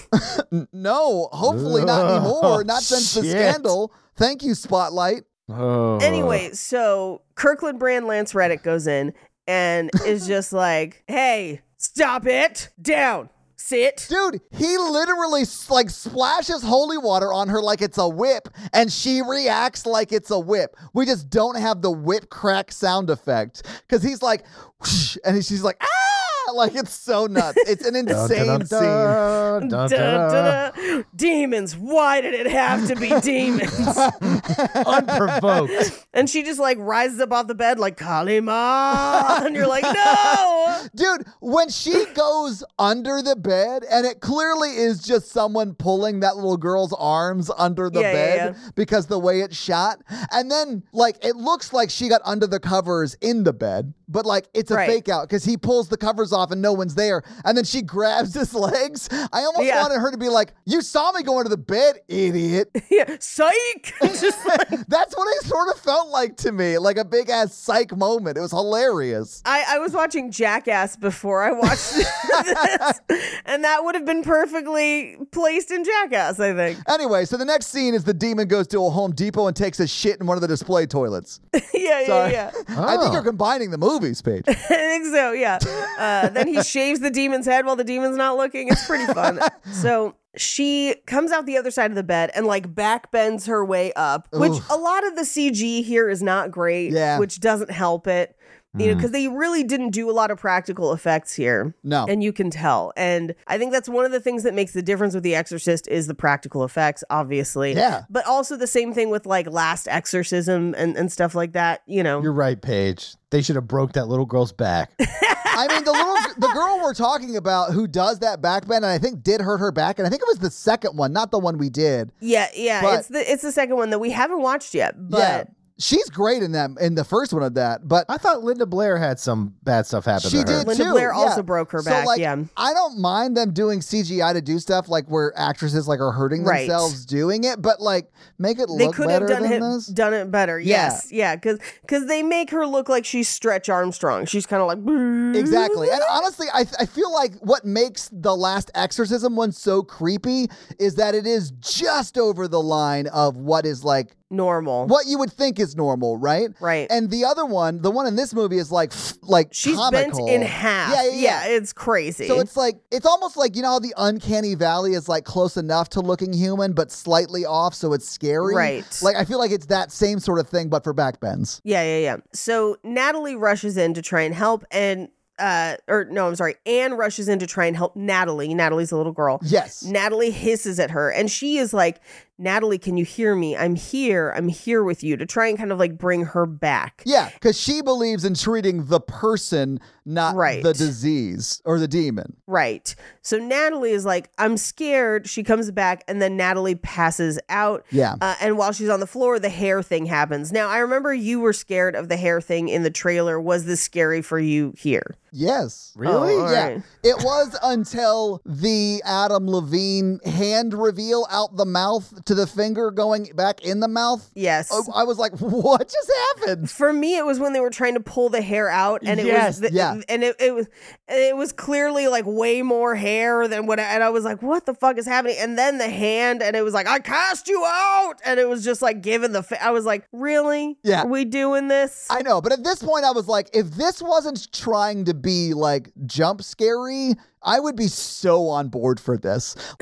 No, hopefully not anymore. Not since the Shit. scandal. Thank you, Spotlight. Oh. Anyway, so Kirkland brand Lance Reddick goes in and is just like, hey, stop it. Down. Sit. Dude, he literally s- like splashes holy water on her like it's a whip, and she reacts like it's a whip. We just don't have the whip crack sound effect because he's like, whoosh, and she's like, ah, like it's so nuts. It's an insane scene. Dun, dun, dun. Da-da-da. Demons. Why did it have to be demons? Unprovoked. and she just like rises up off the bed like Kalima, and you're like, no. Dude, when she goes under the bed, and it clearly is just someone pulling that little girl's arms under the Yeah, yeah, bed because the way it's shot. And then, like, it looks like she got under the covers in the bed, but like it's a Right. fake out because he pulls the covers off and no one's there. And then she grabs his legs. I almost Yeah. wanted her to be like, You saw me go under the bed, idiot. Yeah, psych. just like, That's what it sort of felt like to me, like a big ass psych moment. It was hilarious. I, I was watching Jackass before I watched this, and that would have been perfectly placed in Jackass, I think. Anyway, so the next scene is the demon goes to a Home Depot and takes a shit in one of the display toilets. yeah, yeah, Sorry. yeah. I think Oh. you're combining the movies, Paige. I think so, yeah. Uh, then he shaves the demon's head while the demon's not looking. It's pretty fun. so she comes out the other side of the bed and like back bends her way up, which a lot of the CG here is not great, Yeah. Hmm. which doesn't help it. You know, because they really didn't do a lot of practical effects here. No. And you can tell. And I think that's one of the things that makes the difference with The Exorcist is the practical effects, obviously. Yeah. But also the same thing with like Last Exorcism and, and stuff like that, you know. You're right, Paige. They should have broke that little girl's back. I mean, the little the girl we're talking about who does that back bend, and I think did hurt her back, and I think it was the second one, not the one we did. Yeah, yeah. But- it's the it's the second one that we haven't watched yet. But yeah, she's great in that in the first one of that, but I thought Linda Blair had some bad stuff happen she to her. did Linda too. Blair yeah. also broke her So, back, like, yeah. I don't mind them doing CGI to do stuff like where actresses like are hurting Right. themselves doing it, but like make it they look could better have done than it this. done it better. Yeah. Yes, yeah, because they make her look like she's Stretch Armstrong. She's kind of like Exactly. And honestly, I, I feel like what makes the last exorcism one so creepy is that it is just over the line of what is like normal. what you would think is normal, right? Right. And the other one, the one in this movie is like f- like She's comical. bent in half. Yeah, yeah. yeah. it's crazy. so it's like it's almost like you know how the uncanny valley is like close enough to looking human but slightly off so it's scary. Right. Like I feel like it's that same sort of thing but for backbends. yeah, yeah, yeah. So Natalie rushes in to try and help, and uh, or no, I'm sorry, Anne rushes in to try and help Natalie. Natalie's a little girl. Yes. Natalie hisses at her and she is like, Natalie, can you hear me? I'm here. I'm here with you to try and kind of like bring her back. Yeah, because she believes in treating the person, not Right. the disease or the demon. Right. So Natalie is like, I'm scared. She comes back and then Natalie passes out. Yeah. Uh, and while she's on the floor, the hair thing happens. Now, I remember you were scared of the hair thing in the trailer. Was this scary for you here? Yes. Really? Oh, all yeah. right. It was until the Adam Levine hand reveal out the mouth to the finger going back in the mouth. Yes. Oh, I was like, what just happened? for me it was when they were trying to pull the hair out and it Yes, was the, yeah. and it, it was it was clearly like way more hair than what I, and I was like what the fuck is happening and then the hand and it was like I cast you out and it was just like giving the fa- I was like really Yeah. Are we doing this I know, but at this point, I was like, if this wasn't trying to be like jump scary, I would be so on board for this.